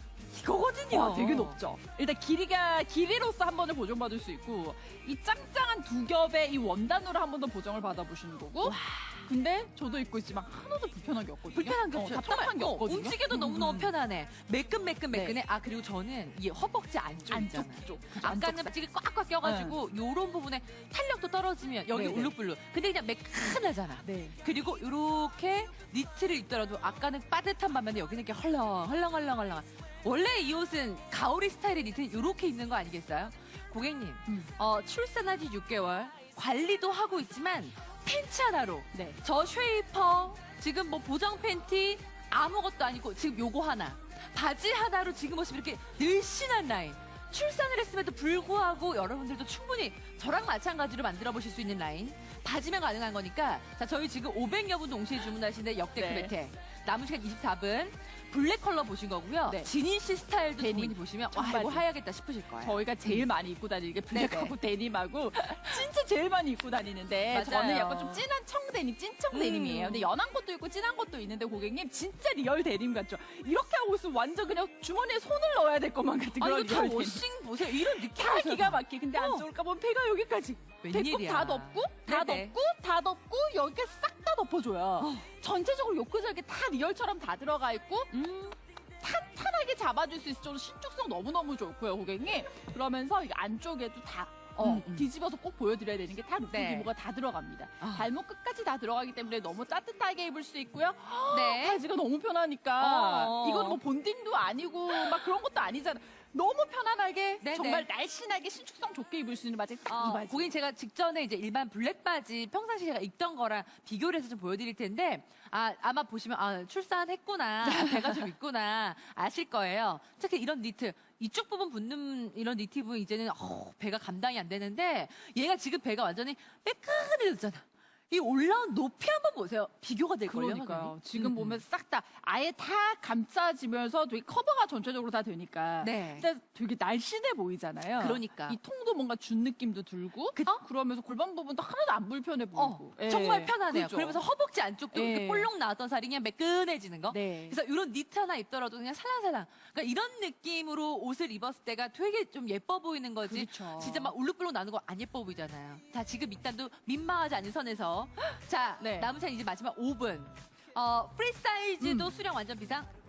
이거거든요. 와, 되게 높죠. 일단 길이가 길이로서 한 번을 보정받을 수 있고 이 짱짱한 두 겹의 이 원단으로 한 번 더 보정을 받아보시는 거고. 근데 저도 입고 있지만 하나도 불편한 게 없거든요. 불편한 게 어, 없죠. 답답한 게 어, 없거든요. 움직여도 음, 너무너무 음. 편하네. 매끈매끈매끈해. 네. 아 그리고 저는 이 허벅지 안쪽 있잖아요. 안쪽 쪽. 아까는 바지가 꽉꽉 껴가지고 요런 부분에 탄력도 떨어지면 여기 네네. 울룩불룩. 근데 그냥 매끈하잖아. 네. 그리고 요렇게 니트를 입더라도 아까는 빠듯한 반면에 여기는 이렇게 헐렁 헐렁 헐렁 헐렁. 원래 이 옷은 가오리 스타일의 니트는 요렇게 입는 거 아니겠어요? 고객님, 음. 어, 출산한 지 6개월 관리도 하고 있지만 팬츠 하나로 네. 저 쉐이퍼 지금 뭐 보정 팬티 아무것도 아니고 지금 요거 하나 바지 하나로 지금 보시면 이렇게 늘씬한 라인 출산을 했음에도 불구하고 여러분들도 충분히 저랑 마찬가지로 만들어 보실 수 있는 라인 바지면 가능한 거니까 자 저희 지금 500여 분 동시에 주문하시는데 역대급 네. 혜택 남은 시간 24분 블랙 컬러 보신 거고요 네. 진인 씨 스타일도 데님. 고민이 보시면 와 청바지. 이거 해야겠다 싶으실 거예요 저희가 제일 많이 입고 다니는 게 블랙하고 데님하고 진짜 제일 많이 입고 다니는데 맞아요. 저는 약간 좀 진한 청 데님, 찐청 음. 데님이에요. 근데 연한 것도 있고 진한 것도 있는데 고객님 진짜 리얼 데님 같죠? 이렇게 하고 있으면 완전 그냥 주머니에 손을 넣어야 될 것만 같은 아니 그런 다 리얼 데님. 워싱 보세요 이런 느낌 다. 기가 막히게 근데 안 어. 좋을까 보면 배가 여기까지 배꼽 웬일이야. 다 덮고 다. 덮고 다 덮고 여기가 싹 다 덮어줘요 전체적으로 요크저기 다 리얼처럼 다 들어가 있고 음. 탄탄하게 잡아줄 수 있을 정도로 신축성 너무너무 좋고요 고객님 그러면서 이 안쪽에도 다 어, 음, 음. 뒤집어서 꼭 보여드려야 되는 게 다 루프 네. 기모가 다 들어갑니다. 아. 발목 끝까지 다 들어가기 때문에 너무 따뜻하게 입을 수 있고요. 네. 바지가 너무 편하니까 어. 이거는 뭐 본딩도 아니고 막 그런 것도 아니잖아. 너무 편안하게 네네. 정말 날씬하게 신축성 좋게 입을 수 있는 바지 딱 이 어, 바지. 고객님 제가 직전에 이제 일반 블랙 바지 평상시 제가 입던 거랑 비교를 해서 좀 보여드릴 텐데 아 아마 보시면 아 출산했구나 아, 배가 좀 있구나 아실 거예요. 특히 이런 니트 이쪽 부분 붙는 이런 니트부 이제는 어, 배가 감당이 안 되는데 얘가 지금 배가 완전히 매끈해졌잖아. 이 올라온 높이 한번 보세요. 비교가 될 거예요. 그러니까요. 지금 음, 보면 싹 다 아예 다 감싸지면서 되게 커버가 전체적으로 다 되니까 네. 근데 되게 날씬해 보이잖아요. 그러니까. 이 통도 뭔가 준 느낌도 들고 그쵸? 그러면서 골반 부분도 하나도 안 불편해 어, 보이고. 예. 정말 편하네요. 그죠? 그러면서 허벅지 안쪽도 예. 이렇게 볼록 나왔던 살이 그냥 매끈해지는 거. 네. 그래서 이런 니트 하나 입더라도 그냥 살랑살랑. 그러니까 이런 느낌으로 옷을 입었을 때가 되게 좀 예뻐 보이는 거지. 그렇죠. 진짜 막 울룩불룩 나는 거 안 예뻐 보이잖아요. 자, 지금 일단도 민망하지 않은 선에서. 자, 네. 남은 시간 이제 마지막 5분. 어, 프리 사이즈도 수량 완전 비상.